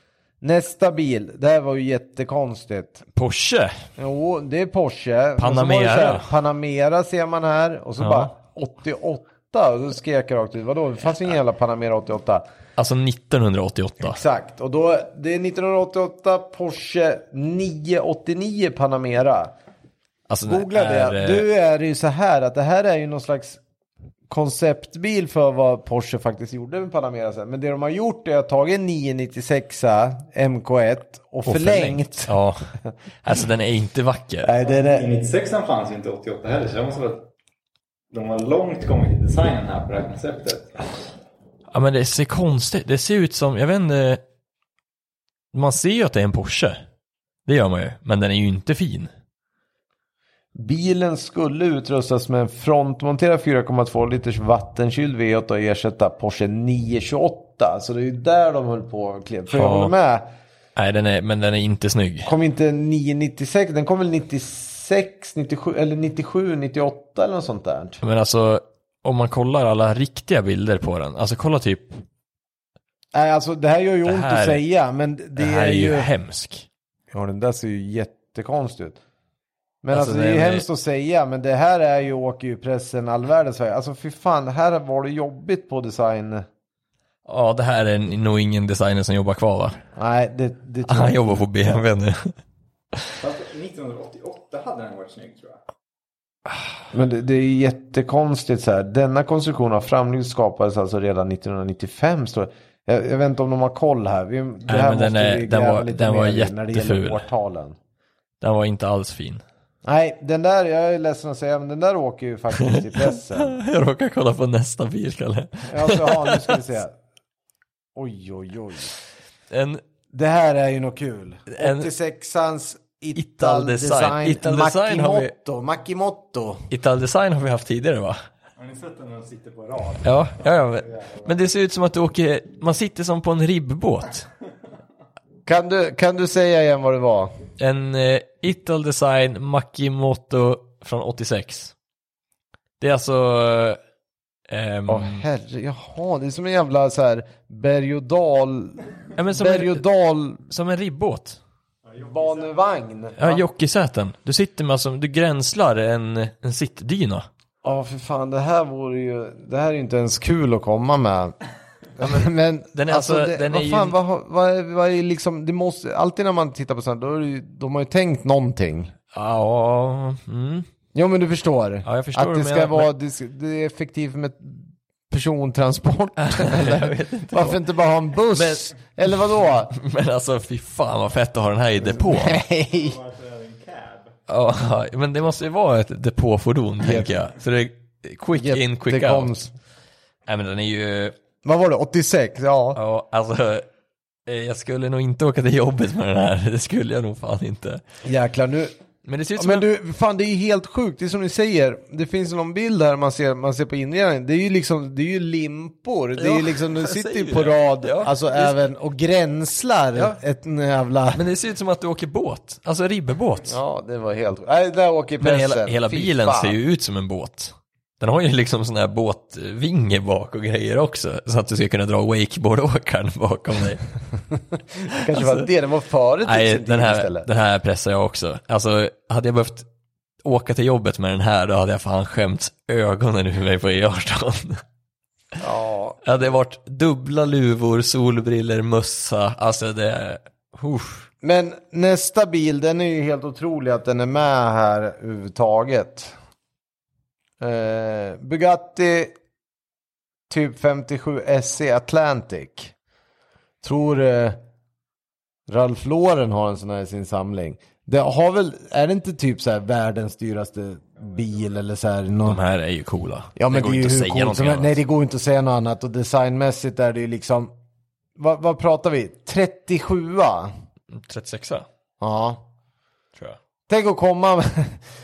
Nästa bil, det här var ju jättekonstigt. Porsche! Jo, det är Porsche. Men så var det Panamera. så här, Panamera ser man här och så Ja. bara 88. Och då skrek jag rakt ut, vadå, det fanns ingen jävla Panamera 88. Alltså 1988. Exakt, och då, det är 1988 Porsche 989 Panamera. Alltså, den Googla är, det. eh, Du är ju så här att det här är ju någon slags konceptbil för vad Porsche faktiskt gjorde med Panamera sen. Men det de har gjort är att tagit 996 MK1 och, och förlängt. Ja. Alltså den är inte vacker. Nej, det är det. 96 fanns ju inte 88 heller, så det måste vara... De har långt kommit i designen här på det här konceptet. Ja men det ser konstigt. Det ser ut som, jag vet inte. Man ser ju att det är en Porsche. Det gör man ju. Men den är ju inte fin. Bilen skulle utrustas med en frontmonterad 4,2 liters vattenkyld V8 och ersätta Porsche 928. Så det är ju där de höll på och klev. För jag Ja. håller med. Nej, den är, men den är inte snygg. Kom inte 996, den kom väl 96, 97 eller 97, 98 eller något sånt där. Men alltså, om man kollar alla riktiga bilder på den. Alltså kolla typ, Nej, alltså det här gör ju ont här- att säga, men det, det här är ju hemsk. Ja, den där ser ju jättekonstig ut. Men Alltså, alltså, det är ju den är- hemskt att säga, men det här är ju, åker ju pressen all världens väg. Alltså fy fan, det här var det jobbigt på design. Ja, det här är nog ingen designer som jobbar kvar va? Nej, det, det tror Han jag. jobbar på BMW nu. Fast 1988 hade den varit snygg tror jag. Men det, det är jättekonstigt så här. Denna konstruktion av framljus skapades alltså redan 1995. Står det. jag, jag vet inte om de har koll här. Vi, det Nej, här men den måste är- vi den gräva var- lite den var mer i när det jätteful. gäller årtalen. Den var inte alls fin. Nej, den där, jag är ledsen att säga, men den där åker ju faktiskt i pressen. Jag råkar kolla på nästa bil, Kalle. Alltså, ja, nu ska vi se. Oj, oj, oj. En Det här är ju något kul. En- 86ans Ital, Ital Design. Design, Ital Design har vi- Makimotto. Makimotto. Ital Design har vi haft tidigare va? Har ni sett den när de sitter på rad? Ja, ja, ja. men- Men det ser ut som att du åker, man sitter som på en ribbåt. Kan du, kan du säga igen vad det var? En eh, Ital Design Makimoto från 86. Det är alltså... Eh, ehm, Åh herre, jaha, det är som en jävla så här berg och dal, ja, men som, berg och en, dal som en ribbåt. banvagn. Ja, jockeysäten. Du sitter med som, du gränslar en, en sittdyna. Ja, för fan, det här vore ju, det här är ju inte ens kul att komma med. Men den är alltså- den är vad ju- fan, vad, har- vad, är- vad är liksom, det måste, alltid när man tittar på sånt här, då är det ju, de har ju tänkt någonting. Ja, mm. Jo men du förstår. Ja, jag förstår vad att du det ska menar, vara det, ska- det är effektivt med persontransport. Jag vet inte. Varför inte bara ha en buss? Eller vadå? Men alltså fy fan vad fett att ha den här i depå. Nej. Ja, men det måste ju vara ett depåfordon tänker jag. Så det är quick in, quick det out. koms. Nej men den är ju, Vad var det? 86? Ja. ja alltså. eh, Jag skulle nog inte åka till jobbet med den här. Det skulle jag nog fan inte. Jäklar nu. Men det ser ut som Men en... du, fan det är ju helt sjukt. Det är som ni säger. Det finns någon bild här man ser, man ser på inredningen. Det är ju liksom, det är ju limpor. det är Ja, ju liksom, de jag sitter säger ju på det. rad. Ja, Alltså just- även, och gränslar Ja. ett jävla... Men det ser ut som att du åker båt. Alltså ribbebåt. Ja, det var helt... Nej, där åker men pressen. hela, hela Fy bilen fan. ser ju ut som en båt. Den har ju liksom sån här båtvinge bak och grejer också. Så att du ska kunna dra wakeboardåkaren bakom dig. Kanske var det, den var före alltså- Nej, tusen den timmar här, istället. den här pressar jag också. Alltså, hade jag behövt åka till jobbet med den här, då hade jag fan skämt ögonen ur mig på E18. Ja, Det hade varit dubbla luvor, solbriller, mössa. Alltså det... Uff. men nästa bil, den är ju helt otrolig att den är med här överhuvudtaget. Eh, Bugatti typ 57 SE Atlantic. Tror eh, Ralph Lauren har en sån här i sin samling. Det har väl, är det inte typ så här världens dyraste bil eller så här? Någon... De här är ju coola. Ja, men det går ju inte hur att säga coolt som någonting helst. annat. Nej, det går inte att säga något annat. Och designmässigt är det ju liksom, vad, vad pratar vi? 37 36 Ja. tror jag. Tänk att komma